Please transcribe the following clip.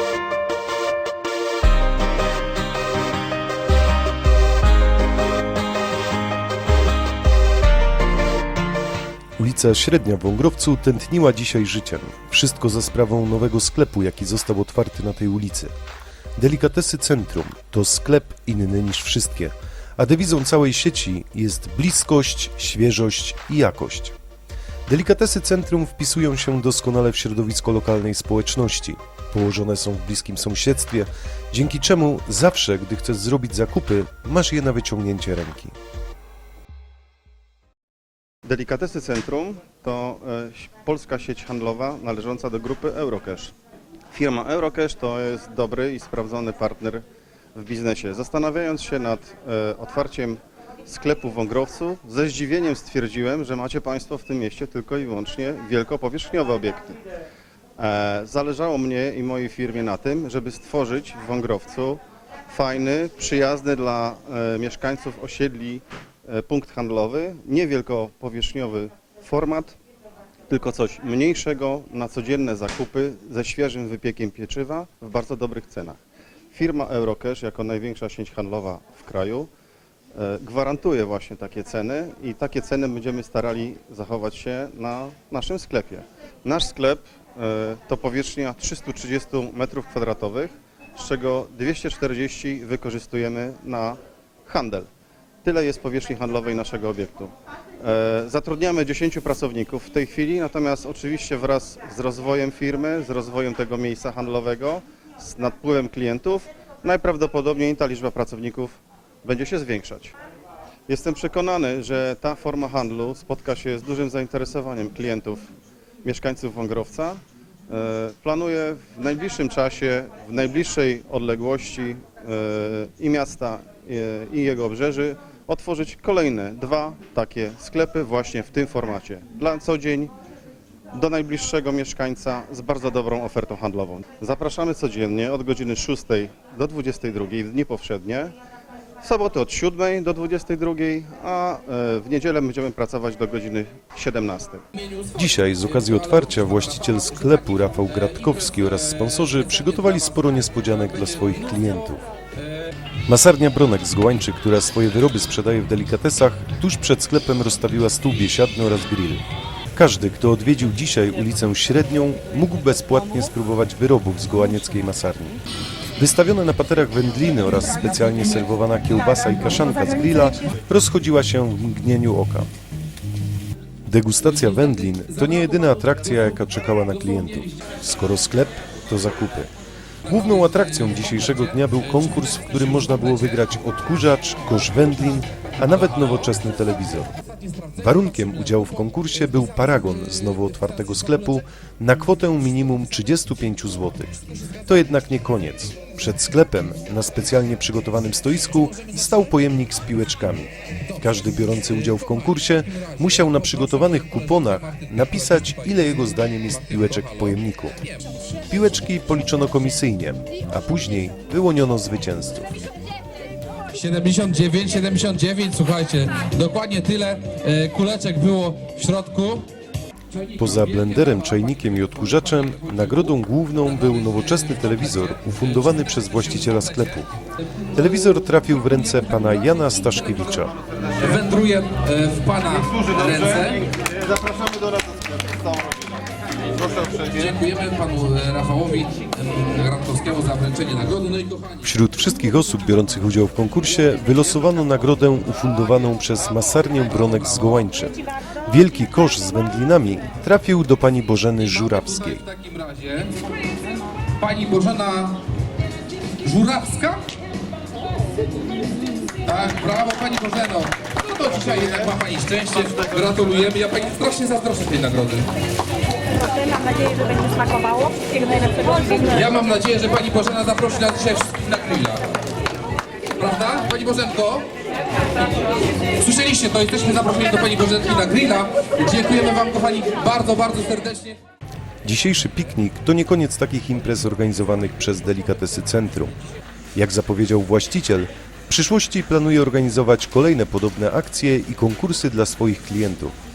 Ulica Średnia w Wągrowcu tętniła dzisiaj życiem. Wszystko za sprawą nowego sklepu, jaki został otwarty na tej ulicy. Delikatesy Centrum to sklep inny niż wszystkie, a dewizą całej sieci jest bliskość, świeżość i jakość. Delikatesy Centrum wpisują się doskonale w środowisko lokalnej społeczności. Położone są w bliskim sąsiedztwie, dzięki czemu zawsze, gdy chcesz zrobić zakupy, masz je na wyciągnięcie ręki. Delikatesy Centrum to e, polska sieć handlowa należąca do grupy Eurocash. Firma Eurocash to jest dobry i sprawdzony partner w biznesie. Zastanawiając się nad e, otwarciem sklepu w Wągrowcu, ze zdziwieniem stwierdziłem, że macie Państwo w tym mieście tylko i wyłącznie wielkopowierzchniowe obiekty. E, Zależało mnie i mojej firmie na tym, żeby stworzyć w Wągrowcu fajny, przyjazny dla mieszkańców osiedli punkt handlowy, niewielkopowierzchniowy format, tylko coś mniejszego na codzienne zakupy ze świeżym wypiekiem pieczywa w bardzo dobrych cenach. Firma Eurocash jako największa sieć handlowa w kraju e, gwarantuje właśnie takie ceny i takie ceny będziemy starali zachować się na naszym sklepie. Nasz sklep e, to powierzchnia 330 m2, z czego 240 wykorzystujemy na handel. Tyle jest powierzchni handlowej naszego obiektu. E, Zatrudniamy 10 pracowników w tej chwili, natomiast oczywiście wraz z rozwojem firmy, z rozwojem tego miejsca handlowego, z nadpływem klientów, najprawdopodobniej ta liczba pracowników będzie się zwiększać. Jestem przekonany, że ta forma handlu spotka się z dużym zainteresowaniem klientów, mieszkańców Wągrowca. E, Planuję w najbliższym czasie, w najbliższej odległości e, i miasta, i jego obrzeży otworzyć kolejne dwa takie sklepy właśnie w tym formacie. Dla co dzień do najbliższego mieszkańca z bardzo dobrą ofertą handlową. Zapraszamy codziennie od godziny 6 do 22 w dni powszednie. W sobotę od 7 do 22, a e, w niedzielę będziemy pracować do godziny 17. Dzisiaj z okazji otwarcia właściciel sklepu Rafał Gratkowski oraz sponsorzy przygotowali sporo niespodzianek dla swoich klientów. Masarnia Bronek z Gołańczy, która swoje wyroby sprzedaje w delikatesach, tuż przed sklepem rozstawiła stół biesiadny oraz grill. Każdy, kto odwiedził dzisiaj ulicę Średnią, mógł bezpłatnie spróbować wyrobów z gołanieckiej masarni. Wystawione na paterach wędliny oraz specjalnie serwowana kiełbasa i kaszanka z grilla rozchodziła się w mgnieniu oka. Degustacja wędlin to nie jedyna atrakcja, jaka czekała na klientów. Skoro sklep, to zakupy. Główną atrakcją dzisiejszego dnia był konkurs, w którym można było wygrać odkurzacz, kosz wędlin, a nawet nowoczesny telewizor. Warunkiem udziału w konkursie był paragon z nowo otwartego sklepu na kwotę minimum 35 zł. To jednak nie koniec. Przed sklepem, na specjalnie przygotowanym stoisku, stał pojemnik z piłeczkami. Każdy biorący udział w konkursie musiał na przygotowanych kuponach napisać, ile jego zdaniem jest piłeczek w pojemniku. Piłeczki policzono komisyjnie, a później wyłoniono zwycięzców. 79, 79, słuchajcie, dokładnie tyle e, kuleczek było w środku. Poza blenderem, czajnikiem i odkurzaczem, nagrodą główną był nowoczesny telewizor ufundowany przez właściciela sklepu. Telewizor trafił w ręce pana Jana Staszkiewicza. Wędruje e, w Pana ręce. Zapraszamy do nas do sklepu Dziękujemy Panu e, Rafałowi Gratkowskiemu za wręczenie nagrody. No i kochani, Wśród wszystkich osób biorących udział w konkursie wylosowano nagrodę ufundowaną przez masarnię Bronek z Gołańczy. Wielki kosz z wędlinami trafił do pani Bożeny Żurawskiej. w takim razie Pani Bożena Żurawska. Tak, brawo Pani Bożeno. No to dzisiaj jednak ma Pani szczęście. Gratulujemy. Ja Pani strasznie zazdroszczę tej nagrody. Mam nadzieję, że będzie smakowało. Wszystkiego najlepszego. Ja mam nadzieję, że Pani Bożena zaprosi nas dzisiaj wszystkich na grilla. Prawda, Pani Bożenko? Słyszeliście to, jesteśmy zaproszeni do Pani Bożenki na grilla. Dziękujemy Wam, kochani, bardzo, bardzo serdecznie. Dzisiejszy piknik to nie koniec takich imprez organizowanych przez Delikatesy Centrum. Jak zapowiedział właściciel, w przyszłości planuje organizować kolejne podobne akcje i konkursy dla swoich klientów.